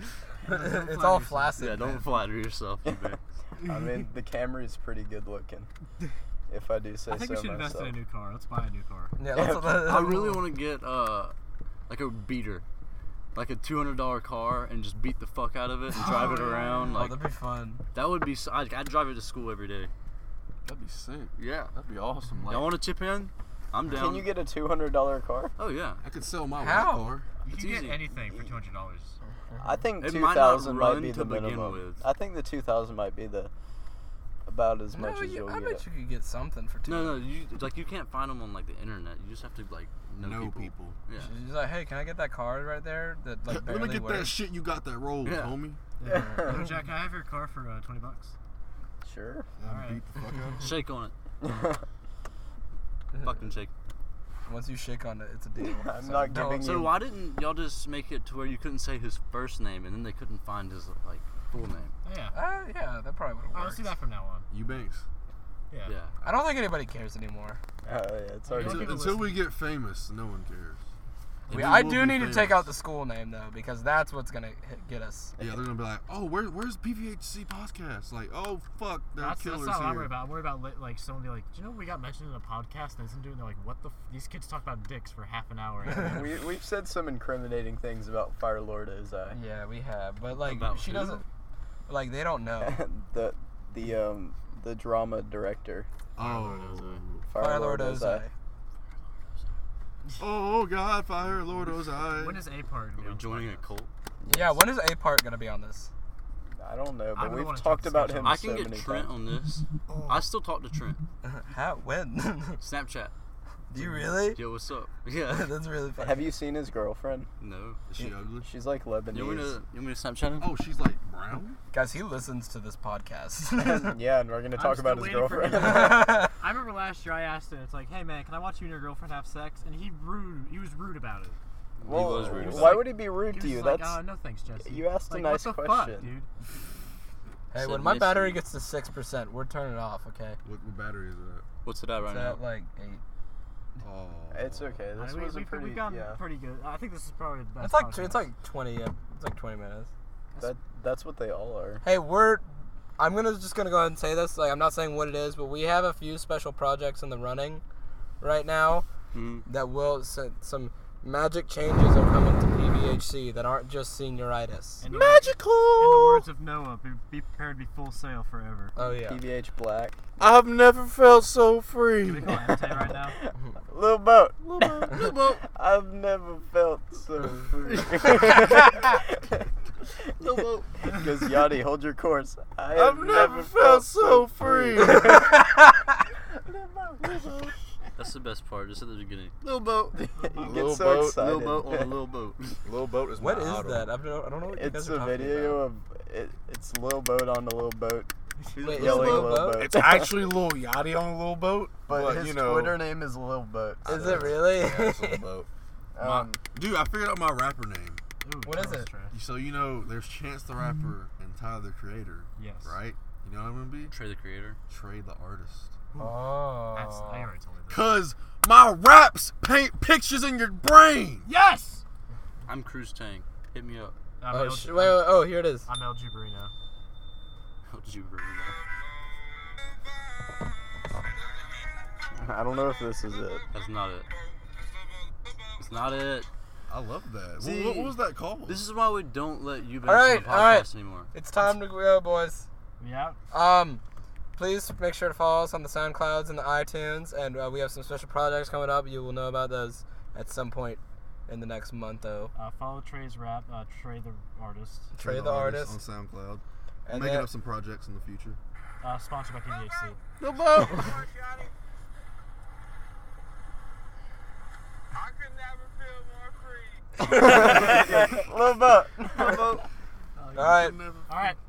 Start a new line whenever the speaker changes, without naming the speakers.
it's all flaccid.
yeah. Don't flatter yourself. You bitch.
I mean, the camera is pretty good looking. If I do say
I think
so
we should invest
myself.
in a new car. Let's buy a new car.
Yeah, let's- let's-
I really want to get uh, like a beater, like a two hundred dollar car, and just beat the fuck out of it and drive it around.
Oh,
Like
that'd be fun.
that would be. s- I'd, I'd drive it to school every day.
That'd be sick.
Yeah.
That'd be awesome. Like,
Y'all want to chip in? I'm down.
Can you get a two hundred dollar car?
oh yeah.
I could sell my
How?
white car.
You
It's
can
easy.
get anything for two hundred dollars.
I think
It
two
might not
thousand might,
run
be
to
the
begin
minimum.
with.
I think the two thousand might be the about as much
No,
as
you,
you'll
I
get.
bet you could get something for two.
No, no. You like you can't find them on like the internet. You just have to like know,
No
people.
people.
Yeah.
She's like, hey, can I get that card right there? That like
Let
barely
me get that
works.
shit you got that rolled,
Yeah.
homie.
Oh, Jack, can I have your car for uh, twenty bucks?
Sure. Oh,
And
Alright.
beat the fuck out of him.
Shake on it. Fucking shake.
Once you shake on it, it's a deal.
I'm
So
not
don't-
giving
So
you.
why didn't y'all just make it to where you couldn't say his first name and then they couldn't find his like full name?
Oh, yeah.
Uh, yeah, that probably would have
All right, let's
worked.
do that from now on.
Eubanks.
Yeah.
Yeah.
I don't think anybody cares anymore.
Oh, yeah, it's already.
Until,
people
until we get famous, no one cares.
We,
And
I
will
do
be
need to take
famous.
out the school name though, because that's what's gonna hit, get us.
Yeah, they're gonna be like, oh, where, where's PVHC podcast? Like, oh fuck, there are
That's, that's
killers
not what I worry
here.
about. I worry about li- like someone be like, do you know we got mentioned in a podcast and listen to it? And they're like, what the? F-? These kids talk about dicks for half an hour. And
We, we've said some incriminating things about Fire Lord Ozai.
Yeah, we have, but like
About
she
who?
doesn't. Like they don't know.
the the um the drama director.
Oh.
Fire Lord Ozai.
Oh, oh, God, fire, Lord oh, Ozai.
When is A part?
Are we joining a cult?
Yeah, when is A part gonna be on this?
I don't know,
I
but
don't
we've
wanna check
talked
the
about
schedule.
him
I
so
can get
many
Trent
times.
on this. I still talk to Trent.
How? When?
Snapchat.
Do you really?
Yo, what's up? Yeah.
That's really funny.
Have you seen his girlfriend?
no.
Is she ugly?
She's like
You want me to?
Lebanese.
You want me to Snapchat him?
Oh, she's like brown?
Guys, he listens to this podcast.
yeah, and we're gonna talk
still
about his
waiting for
girlfriend.
him. I remember last year I asked him, it's like, hey man, can I watch you and your girlfriend have sex? And he rude. He was rude about it.
well,
was rude.
why would he be rude
He
to
was
you?
like,
That's
oh, no thanks, Jesse.
you asked a
like,
nice
what the Fuck,
question.
dude.
hey,
Said
when my
Missy.
battery gets to six percent, we're turning it off. Okay.
What, what battery is that?
What's it at right
It's
now?
at like eight.
Oh.
it's okay.
I
This
mean,
was
we,
a pretty
have gotten
yeah.
pretty good. I think this is probably the best.
It's like
podcast.
two, it's like twenty. yeah, It's like twenty minutes.
That that's what they all are.
Hey, we're. I'm gonna just gonna go ahead and say this. Like, I'm not saying what it is, but we have a few special projects in the running, right now,
Mhm.
that will so- some magic changes are coming to PVHC that aren't just senioritis.
In the words- In the
Magical!
words of Noah, be, be prepared to be full sail forever.
Oh yeah.
PVH Black.
I've never felt so
Can
free.
we call MJ right now?
Little boat.
Little boat,
I've never felt so free.
little boat.
Because Yachty, hold your course. I have
I've never felt so free.
That's the best part. Just at the beginning.
Little boat.
you get
Little
so
boat,
excited.
Little boat on a little boat.
Little boat is
What
my
is
idol.
that? I don't, I don't know what you
It's
guys are
a
talking
video
about.
of it, it's Lil Boat on a little boat
Wait,
yelling
is, it
Lil,
Lil Bo?
Boat.
It's actually Lil Yachty on a little boat,
but
but,
his
you know.
Twitter name is Lil Boat.
Is it really?
Yeah, it's Lil Boat.
Um,
Dude, I figured out my rapper name.
Ooh,
What
that
is
was
it?
trash.
So you know, there's Chance the Rapper and Tyler the Creator,
Yes.
right? You know what I'm gonna be?
Trey the Creator.
Trey the Artist.
oh.
That's, I already told you that.
Cause my raps paint pictures in your brain.
Yes!
I'm Cruz Tang. Hit me up.
I'm,
Oh,
El,
sh- wait, wait, oh, here it is.
I'm El Gibarino.
How did you bring me up?
I don't know if this is it.
That's not it. It's not it.
I love that.
See,
what, what was that called?
This is why we don't let you back
Alright,
on the podcast
alright.
anymore.
It's time to go, oh, boys.
Yeah.
Um, please make sure to follow us on the SoundClouds and the iTunes, and uh, we have some special projects coming up. You will know about those at some point in the next month, though.
Uh, follow Trey's rap, uh, Trey the artist.
Trey the artist.
on SoundCloud.
And
Making
then-
up some projects in the future.
Uh, sponsored by PVHC.
No boat.
Lil Boat.
All right,
Alright.